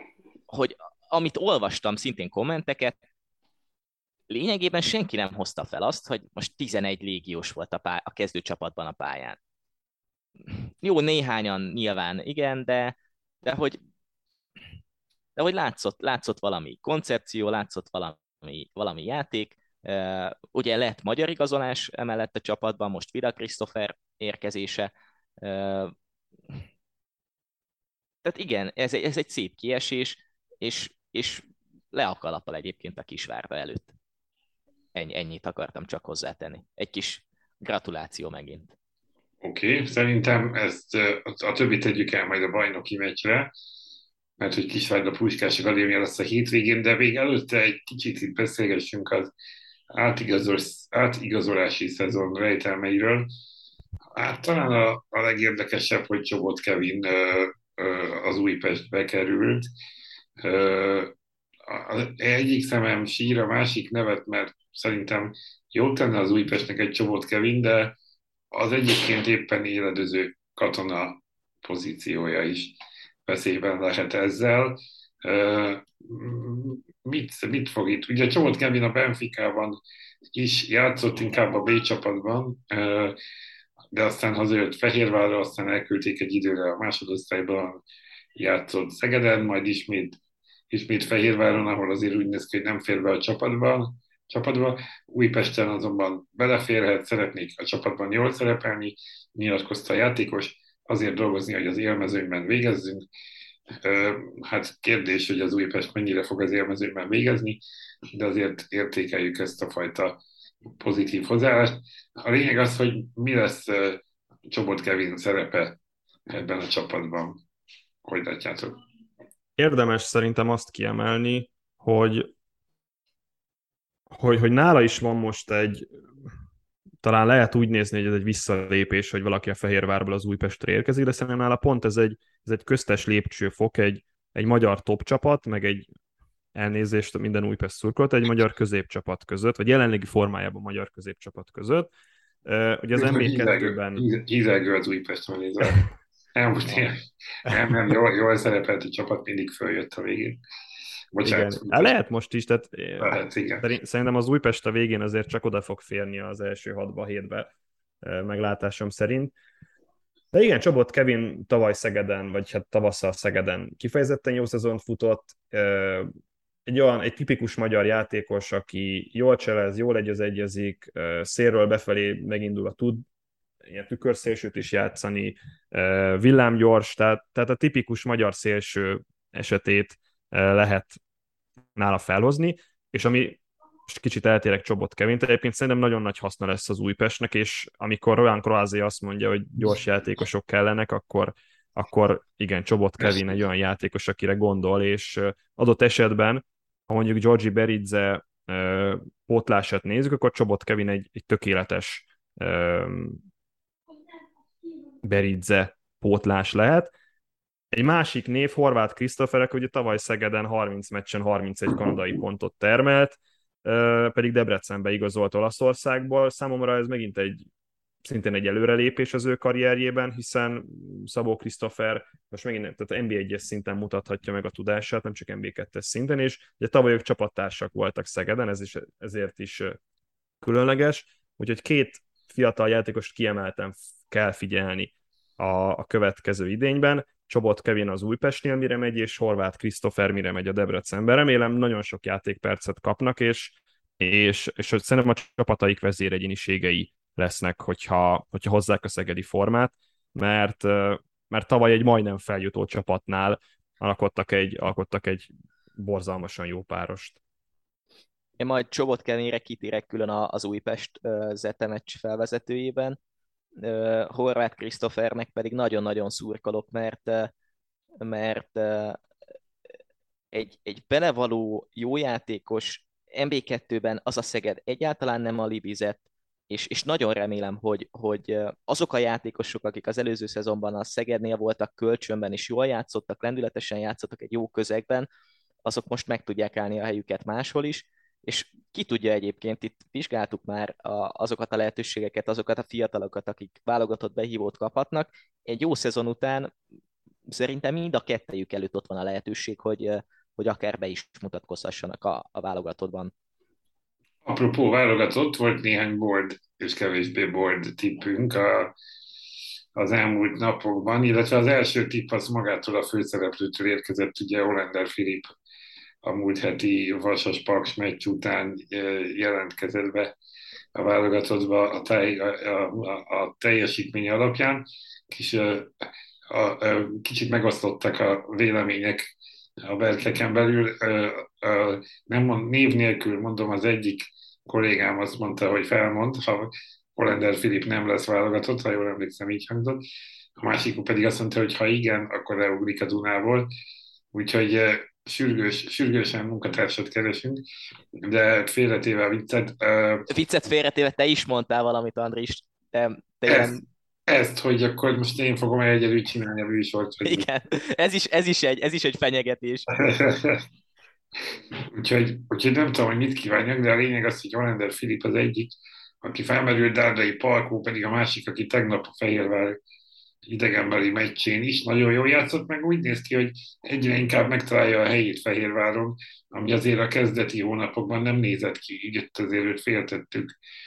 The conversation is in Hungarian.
hogy amit olvastam, szintén kommenteket, lényegében senki nem hozta fel azt, hogy most 11 légiós volt a, pá- a kezdőcsapatban a pályán. Jó, néhányan nyilván igen, de, de hogy de hogy látszott, látszott valami koncepció, látszott valami, valami játék, uh, ugye lett magyar igazolás emellett a csapatban, most Vida Christopher érkezése, uh, tehát igen, ez egy, ez egy szép kiesés, és, és le a kalappal egyébként a kisvárda előtt. Ennyi, ennyit akartam csak hozzátenni. Egy kis gratuláció megint. Oké, okay, szerintem ezt a többit tegyük el majd a bajnoki meccsre, mert hogy Kisvárda Puskás Akadémia lesz a hétvégén, de még előtte egy kicsit itt beszélgessünk az átigazol, átigazolási szezon rejtelmeiről. Hát talán a, a legérdekesebb, hogy Csobot Kevin az Újpestbe került. Egyik szemem sír, a másik nevet, mert szerintem jó tenne az Újpestnek egy csomót Kevin, de az egyébként éppen éledező katona pozíciója is veszélyben lehet ezzel. Mit, mit fog itt? Ugye Csomót Kevin a Benficában is játszott, inkább a B csapatban, de aztán hazajött Fehérvárra, aztán elküldték egy időre a másodosztályban, játszott Szegeden, majd ismét, ismét Fehérváron, ahol azért úgy néz ki, hogy nem fér be a csapatba, csapatba. Újpesten azonban beleférhet, szeretnék a csapatban jól szerepelni, nyilatkozta a játékos, azért dolgozni, hogy az élmezőnyben végezzünk. Hát kérdés, hogy az Újpest mennyire fog az élmezőnyben végezni, de azért értékeljük ezt a fajta pozitív hozzáállást. A lényeg az, hogy mi lesz Csobot Kevin szerepe ebben a csapatban. Hogy látjátok? Érdemes szerintem azt kiemelni, hogy, hogy, hogy nála is van most egy, talán lehet úgy nézni, hogy ez egy visszalépés, hogy valaki a Fehérvárból az Újpestre érkezik, de szerintem nála pont ez egy, ez egy köztes lépcsőfok, egy, egy magyar top csapat, meg egy elnézést minden Újpest szurkolt egy magyar középcsapat között, vagy jelenlegi formájában magyar középcsapat között. Ugye az MB2-ben... Hízelgő az Újpest. Elmúlt ilyen. Nem, nem, jól, jól szerepelt a csapat, mindig följött a végén. Bocsánat, igen. Hát lehet most is, tehát lehet, igen. szerintem az Újpest a végén azért csak oda fog férni az első hatba, hétbe meglátásom szerint. De igen, Csobot Kevin tavaly Szegeden, vagy hát tavasszal Szegeden kifejezetten jó szezont futott. Egy olyan, egy tipikus magyar játékos, aki jól cselez, jól egyez-egyezik, szélről befelé megindul a tud, ilyen tükörszélsőt is játszani, villámgyors, tehát, tehát a tipikus magyar szélső esetét lehet nála felhozni, és ami most kicsit eltérek Csobot Kevin, egyébként szerintem nagyon nagy haszna lesz az Újpestnek, és amikor olyan Kroázé azt mondja, hogy gyors játékosok kellenek, akkor, akkor igen, Csobot Kevin egy olyan játékos, akire gondol, és adott esetben, ha mondjuk Georgi Beridze pótlását nézzük, akkor Csobot Kevin egy, egy tökéletes Beridze pótlás lehet. Egy másik név, Horváth Krisztoferek, ugye tavaly Szegeden 30 meccsen 31 kanadai pontot termelt, pedig Debrecenbe igazolt Olaszországból. Számomra ez megint egy szintén egy előrelépés az ő karrierjében, hiszen Szabó Krisztofer most megint tehát NB1-es szinten mutathatja meg a tudását, nem csak NB2-es szinten, és ugye tavaly ők csapattársak voltak Szegeden, ez is, ezért is különleges, úgyhogy két fiatal játékost kiemelten kell figyelni a, a következő idényben. Csobot Kevin az Újpestnél mire megy, és Horváth Krisztofer mire megy a Debrecenbe. Remélem nagyon sok játékpercet kapnak, és, és, és szerintem a csapataik vezéregyéniségei lesznek, hogyha, hogyha hozzák a szegedi formát, mert, mert tavaly egy majdnem feljutó csapatnál alkottak egy, alkottak egy borzalmasan jó párost. Én majd Csobot Kevinre kitérek külön az Újpest Zetemecs felvezetőjében, Horváth Krisztofernek pedig nagyon-nagyon szurkolok, mert, mert egy, egy belevaló jó játékos MB2-ben az a Szeged egyáltalán nem a libizett, és, és nagyon remélem, hogy, hogy azok a játékosok, akik az előző szezonban a Szegednél voltak kölcsönben, és jól játszottak, lendületesen játszottak egy jó közegben, azok most meg tudják állni a helyüket máshol is, és ki tudja egyébként, itt vizsgáltuk már a, azokat a lehetőségeket, azokat a fiatalokat, akik válogatott behívót kaphatnak. Egy jó szezon után szerintem mind a kettejük előtt ott van a lehetőség, hogy, hogy akár be is mutatkozhassanak a, a válogatottban. Apropó válogatott, volt néhány board és kevésbé board tippünk a, az elmúlt napokban, illetve az első tipp az magától a főszereplőtől érkezett, ugye Hollander Filip a múlt heti Vasas Paks meccs után jelentkezett be a válogatottba a, tej, a, a, a teljesítmény alapján. Kis, a, a, a, kicsit megosztottak a vélemények a berkeken belül. A, a, nem mond, név nélkül mondom, az egyik kollégám azt mondta, hogy felmond, ha Hollander Filip nem lesz válogatott, ha jól emlékszem, így hangzott. A másik pedig azt mondta, hogy ha igen, akkor leugrik a Dunából. Úgyhogy sürgős, sürgősen munkatársat keresünk, de félretéve a viccet. Uh, viccet félretéve te is mondtál valamit, Andris. Te, te ezt, ilyen... ezt, hogy akkor most én fogom egyedül csinálni a műsort. Hogy... Igen, ez is, ez, is egy, ez is egy fenyegetés. úgyhogy, úgyhogy nem tudom, hogy mit kívánjak, de a lényeg az, hogy Hollander Filip az egyik, aki felmerült, Dárdai Palkó pedig a másik, aki tegnap a Fehérvár idegenbeli meccsén is nagyon jól játszott, meg úgy néz ki, hogy egyre inkább megtalálja a helyét Fehérváron, ami azért a kezdeti hónapokban nem nézett ki, így itt azért őt féltettük